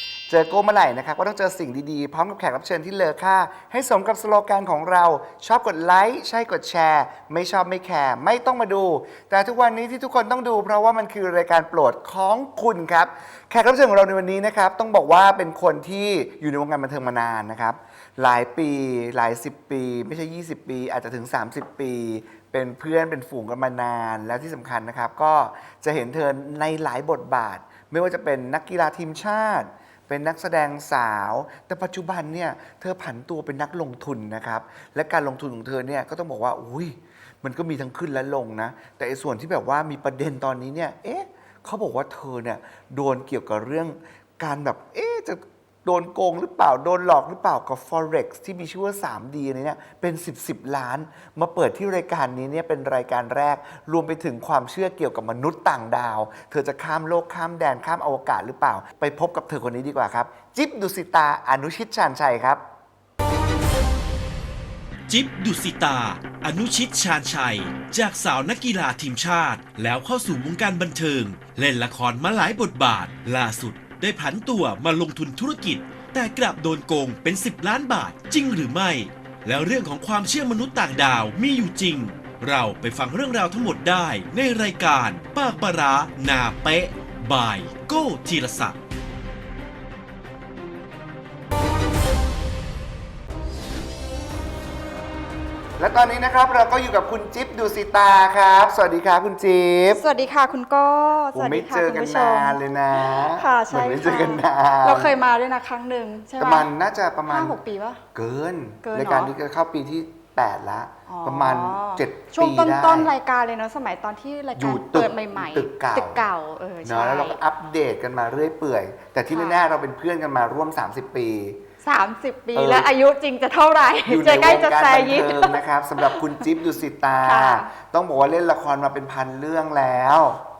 เจอโก้เมื่อไหร่นะครับก็ต้องเจอสิ่งดีๆ พร้อมกับแขกรับเชิญที่เลอค่า ให้สมกับสโลแกนของเรา ชอบกดไลค์ใช่กดแชร์ ไม่ชอบไม่แคร์ไม่ต้องมาดู แต่ทุกวันนี้ที่ทุกคนต้องดู เพราะว่ามันคือรายการโปรดของคุณครับ แขกรับเชิญของเราในวันนี้นะครับต้องบอกว่าเป็นคนที่อยู่ในวงการบันเทิงมานานนะครับหลายปีหลายสิบปี ไม่ใช่ 20 ปี อาจจะถึง 30 ปี เป็นเพื่อนเป็นฝูงกันมานานแล้วที่สำคัญนะครับ ก็จะเห็นเธอในหลายบทบาท ไม่ว่าจะเป็นนักกีฬาทีมชาติ เป็นนักแสดงสาว แต่ปัจจุบันเนี่ยเธอผันตัวเป็นนักลงทุนนะครับ และการลงทุนของเธอเนี่ยก็ต้องบอกว่าอุ้ยมันก็มีทั้งขึ้นและลงนะ แต่ไอ้ส่วนที่แบบว่ามีประเด็นตอนนี้เนี่ยเอ๊ะเขาบอกว่าเธอเนี่ยโดนเกี่ยวกับเรื่องการแบบเอ๊ะจะ ดนโกงหรือเปล่า โดนหลอกหรือเปล่ากับ forex ที่มีชื่อว่า 3D นี้เนี่ยเป็น 10บสล้าน มาเปิดที่รายการนี้เนี่ยเป็นรายการแรก รวมไปถึงความเชื่อเกี่ยวกับมนุษย์ต่างดาว เธอจะข้ามโลกข้ามแดนข้ามอวกาศหรือเปล่า ไปพบกับเธอคนนี้ดีกว่าครับ จิ๊บดุสิตาอนุชิตชาญชัยครับ จิ๊บดุสิตา อนุชิตชาญชัย จากสาวนักกีฬาทีมชาติ แล้วเข้าสู่วงการบันเทิง เล่นละครมาหลายบทบาท ล่าสุด ได้ผันตัวมาลงทุนธุรกิจ แต่กลับโดนโกงเป็น 10 ล้านบาทจริงหรือไม่ แล้วเรื่องของความเชื่อมนุษย์ต่างดาวมีอยู่จริง เราไปฟังเรื่องราวทั้งหมดได้ในรายการปากปรานาเป๊ะบายโก้ธีรศักดิ์ และตอนนี้นะครับเราก็อยู่กับคุณจิ๊บดุสิตาครับ สวัสดีครับคุณจิ๊บสวัสดีค่ะคุณโก้สผมวัสไม่ดีค่ะเจอคุณกันผู้ชนาม นเลยนะค่ะเหมืใช่อนไม่ค่ะ เจอกันนานเราเคยมาด้วยนะครั้งหนึ่งใช่ไหมแต่มันน่าจะประมาณห้าหกปีปะ เกินเกินเหรอ รายการนี้ก็เข้าปีที่8ละอ๋อประมาณ7ช่วงปีต้นได้ ต้นรายการเลยเนอะสมัยตอนที่รายอยู่การตึกเปิดใหม่ๆตึกเก่าตึกเก่าเออใช่เนาะแล้วเราก็อัปเดตกันมาเรื่อยเปื่อย แต่ที่ค่ะ แน่ๆเราเป็นเพื่อนกันมาร่วม 30 ปี สามสิบปี เออ แล้วอายุจริงจะเท่าไหร่ อยู่ในจะวใกล้งจะการแซบันยิดเทิงนะครับสำหรับคุณจิ๊บดุสิตา ค่ะ ต้องบอกว่าเล่นละครมาเป็นพันเรื่องแล้ว